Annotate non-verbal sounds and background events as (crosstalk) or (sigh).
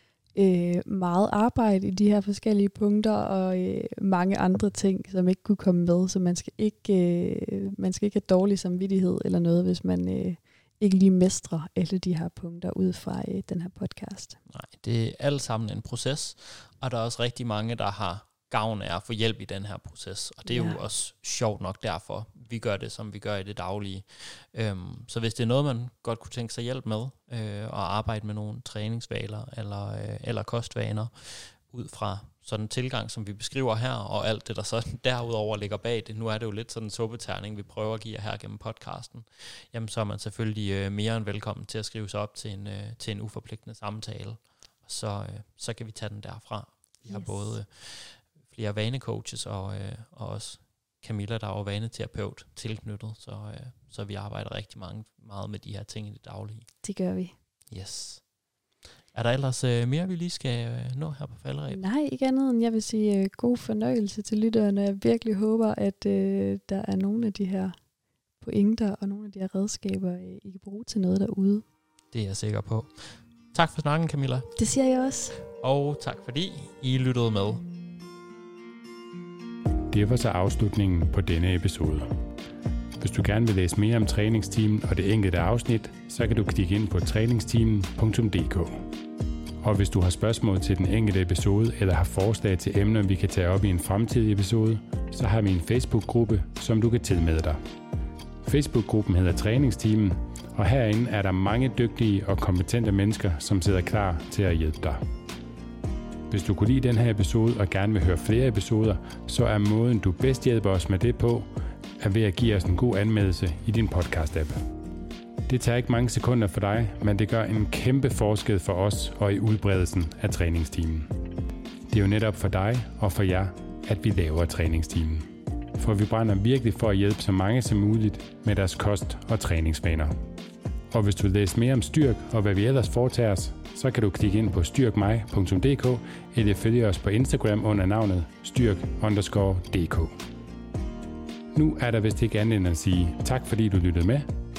øh, meget arbejde i de her forskellige punkter, og øh, mange andre ting, som ikke kunne komme med, så man skal ikke, øh, man skal ikke have dårlig samvittighed eller noget, hvis man øh, ikke lige mestrer alle de her punkter ud fra øh, den her podcast. Nej, det er alt sammen en proces, og der er også rigtig mange, der har gavn af at få hjælp i den her proces, og det er ja. Jo også sjovt nok derfor, vi gør det, som vi gør i det daglige. Øhm, så hvis det er noget, man godt kunne tænke sig hjælp med, øh, og arbejde med nogle træningsvaler eller, øh, eller kostvaner, ud fra sådan en tilgang, som vi beskriver her, og alt det, der så (laughs) derudover ligger bag det. Nu er det jo lidt sådan en suppeterning, vi prøver at give jer her gennem podcasten. Jamen, så er man selvfølgelig øh, mere end velkommen til at skrive sig op til en, øh, til en uforpligtende samtale. Og så, øh, så kan vi tage den derfra. Vi har Yes. både øh, flere vanecoaches og, øh, og også Camilla, der er jo vaneterapeut tilknyttet, så, øh, så vi arbejder rigtig mange, meget med de her ting i det daglige. Det gør vi. Yes. Er der ellers øh, mere, vi lige skal øh, nå her på falderæb? Nej, ikke andet end jeg vil sige øh, god fornøjelse til lytterne. Jeg virkelig håber, at øh, der er nogle af de her pointer og nogle af de her redskaber, øh, I kan bruge til noget derude. Det er jeg sikker på. Tak for snakken, Camilla. Det siger jeg også. Og tak fordi I lyttede med. Det var så afslutningen på denne episode. Hvis du gerne vil læse mere om træningsteamen og det enkelte afsnit, så kan du klikke ind på træningsteamen.dk. Og hvis du har spørgsmål til den enkelte episode eller har forslag til emner, vi kan tage op i en fremtidig episode, så har vi en Facebook-gruppe, som du kan tilmelde dig. Facebook-gruppen hedder Træningsteamen, og herinde er der mange dygtige og kompetente mennesker, som sidder klar til at hjælpe dig. Hvis du kunne lide den her episode og gerne vil høre flere episoder, så er måden du bedst hjælper os med det på, er ved at give os en god anmeldelse i din podcast-app. Det tager ikke mange sekunder for dig, men det gør en kæmpe forskel for os og i udbredelsen af træningstimen. Det er jo netop for dig og for jer, at vi laver træningstimen. For vi brænder virkelig for at hjælpe så mange som muligt med deres kost- og træningsvaner. Og hvis du vil læse mere om styrk og hvad vi ellers foretager os, så kan du klikke ind på styrkmig.dk eller følge os på Instagram under navnet styrk_dk. Nu er der vist ikke andet end at sige tak fordi du lyttede med.